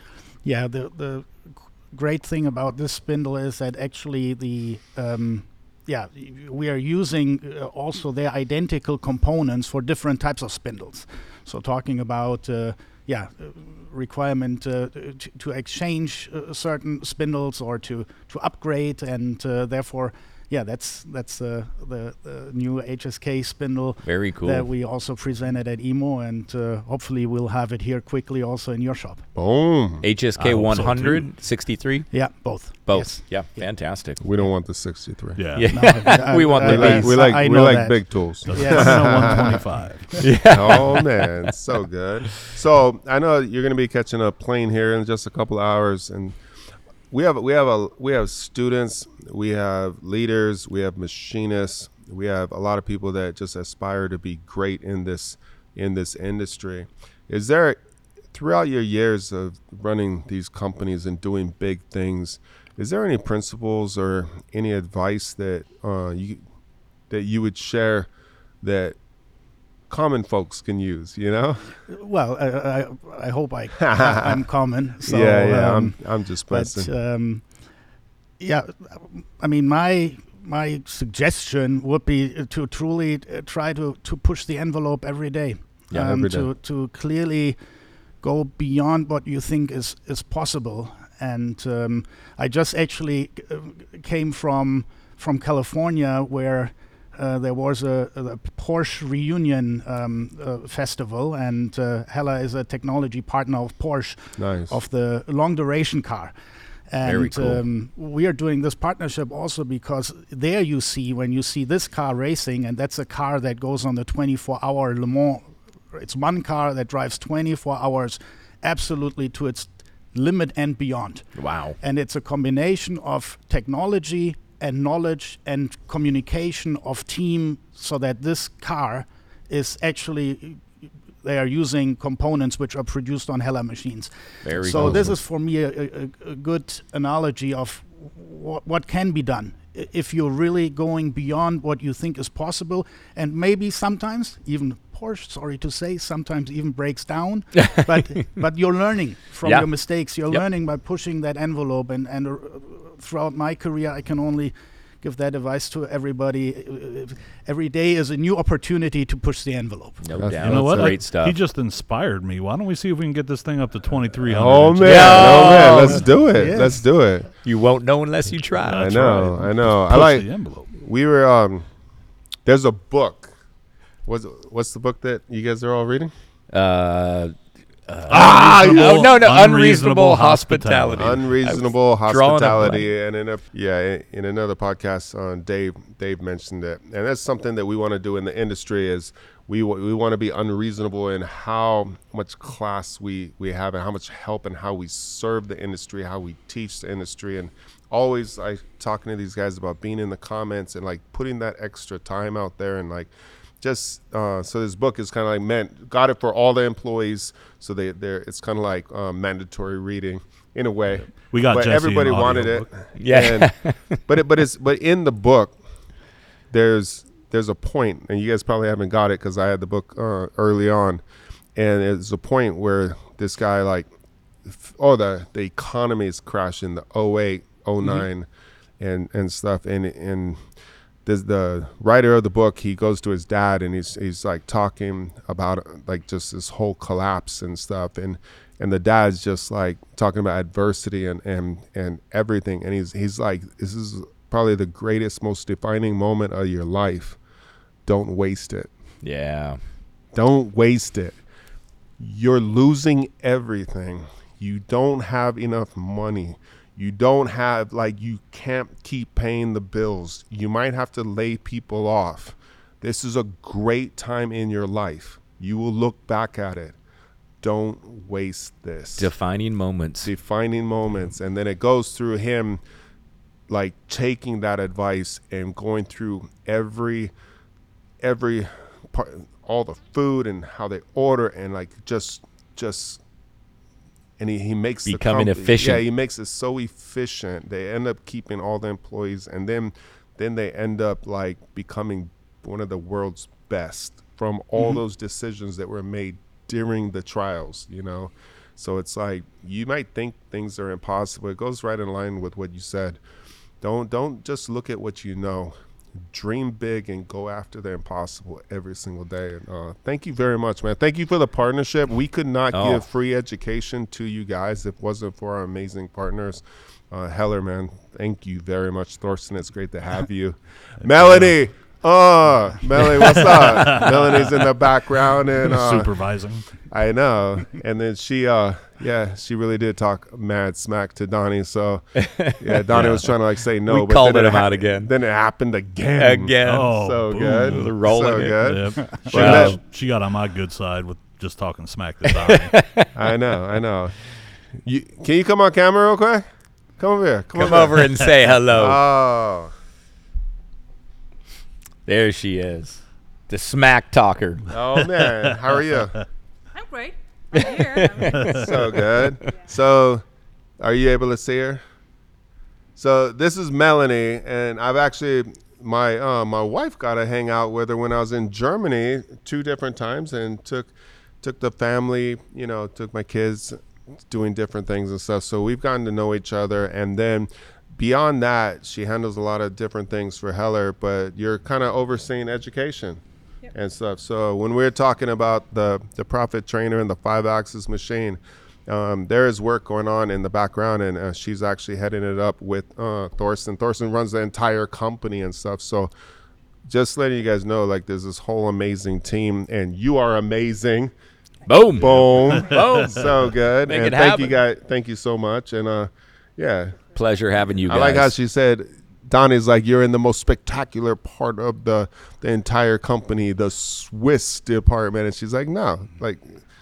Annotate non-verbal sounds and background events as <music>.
Yeah, the the great thing about this spindle is that actually the um, yeah we are using uh, also their identical components for different types of spindles. So talking about uh, yeah uh, requirement uh, to, to exchange uh, certain spindles or to to upgrade and therefore yeah that's that's uh, the, the new HSK spindle Very cool. that we also presented at EMO and uh, hopefully we'll have it here quickly also in your shop. Boom. HSK I hope so, 63? Yeah, both. Both. Yes. Yeah, fantastic. We don't want the 63. Yeah. Yeah. No, <laughs> We want I- the We I- like we I- like I we like that. big tools. Yes. <laughs> No, 125. <laughs> oh man, so good. So I know you're going to be catching a plane here in just a couple hours, and we have we have a we have students, we have leaders, we have machinists, we have a lot of people that just aspire to be great in this in this industry. Is there throughout your years of running these companies and doing big things? Is there any principles or any advice that uh, you that you would share that common folks can use, you know? Well, I, I, I hope <laughs> I, I'm common. So, yeah, yeah. um, I'm, I'm just but um, yeah, I mean, my my suggestion would be to truly uh, try to, to push the envelope every day. Yeah, um, every to to clearly go beyond what you think is is possible. And um, I just actually uh, came from from California where. Uh, there was a, a Porsche reunion um, uh, festival, and uh, Heller is a technology partner of Porsche nice. of the long duration car. And Very cool. um, we are doing this partnership also because there you see when you see this car racing, and that's a car that goes on the 24 hour Le Mans. It's one car that drives 24 hours absolutely to its limit and beyond. Wow. And it's a combination of technology and knowledge and communication of team so that this car is actually they are using components which are produced on Heller machines. Very so cool. this is for me a, a, a good analogy of what, what can be done if you're really going beyond what you think is possible and maybe sometimes even Porsche sorry to say sometimes even breaks down <laughs> but but you're learning from Yeah. your mistakes you're Yep. learning by pushing that envelope and and uh, throughout my career I can only give that advice to everybody Uh, every day is a new opportunity to push the envelope No That's- doubt. You know what? Great I- stuff. He just inspired me. Why don't we see if we can get this thing up to 2300? oh inches? man, oh man, let's do it. Yes. Let's do it. you won't know unless you try. I That's know, right. I know. I like. the envelope. We were um. There's a book. What's what's the book that you guys are all reading? Uh, Ah, oh, Unreasonable- no, no, unreasonable unreasonable hospitality. hospitality. Unreasonable hospitality, and in a yeah, in another podcast, uh, Dave Dave mentioned it, and that's something that we want to do in the industry is we we want to be unreasonable in how much class we we have and how much help and how we serve the industry, how we teach the industry, and always I talking to these guys about being in the comments and like putting that extra time out there and like just uh, so this book is kind of like meant got it for all the employees. So they they're it's kind of like um, mandatory reading in a way. We got but Jesse an everybody wanted it. audiobook. Yeah. And, <laughs> but it, but it's but in the book, there's there's a point, and you guys probably haven't got it because I had the book uh, early on, and it's a point where this guy like, oh the the economy is crashing, the 08, 9 and and stuff, and and there's the writer of the book he goes to his dad and he's he's like talking about like just this whole collapse and stuff. And and the dad's just like talking about adversity and and and everything. And he's he's like this is probably the greatest most defining moment of your life. Don't waste it. Yeah. don't waste it. You're losing everything. You don't have enough money you don't have like you can't keep paying the bills. You might have to lay people off. This is a great time in your life. You will look back at it. Don't waste this. Defining moments. defining moments. And then it goes through him like taking that advice and going through every every part all the food and how they order and like just just and he, he makes the Becoming company- efficient. yeah he makes it so efficient they end up keeping all the employees and then then they end up like becoming one of the world's best from all mm-hmm. those decisions that were made during the trials you know so it's like you might think things are impossible. It goes right in line with what you said. Don't don't just look at what you know. Dream big and go after the impossible every single day. And uh, thank you very much, man. Thank you for the partnership. We could not Oh. give free education to you guys if it wasn't for our amazing partners. Uh, Heller, man, thank you very much. Thorsten, it's great to have <laughs> you. Melanie, oh, Melanie, what's up? <laughs> Melanie's in the background and uh, supervising. I know. And then she, uh, yeah, she really did talk mad smack to Donnie. So, yeah, <laughs> Donnie Yeah. was trying to like say no, We but called then him it out again. Then it happened again. Again. Oh, so boom. good. They're rolling so good. Yep. She, got, she got on my good side with just talking smack to Donnie. <laughs> I know. I know. You can you come on camera real quick? Come over here. Come, Come over. over and say hello. Oh, there she is. The smack talker. oh man, how are you? <laughs> I'm great. I'm here. <laughs> I'm- so good. So, are you able to see her? So this is Melanie, and I've actually my uh, my wife got to hang out with her when I was in Germany two different times, and took took the family, you know, took my kids doing different things and stuff. So we've gotten to know each other, and then beyond that, she handles a lot of different things for Heller. But you're kind of overseeing education Yep. and stuff. So when we're talking about the the profit trainer and the five axis machine, um, there is work going on in the background, and uh, she's actually heading it up with uh, Thorsten. Thorsten runs the entire company and stuff. So just letting you guys know, like there's this whole amazing team, and you are amazing. Boom. Boom, Boom. <laughs> so good. Make and it thank you guys. Thank you so much. And uh, yeah, Pleasure having you guys. I like how she said, Donnie's like, you're in the most spectacular part of the, the entire company, the Swiss department. And she's like, no, like,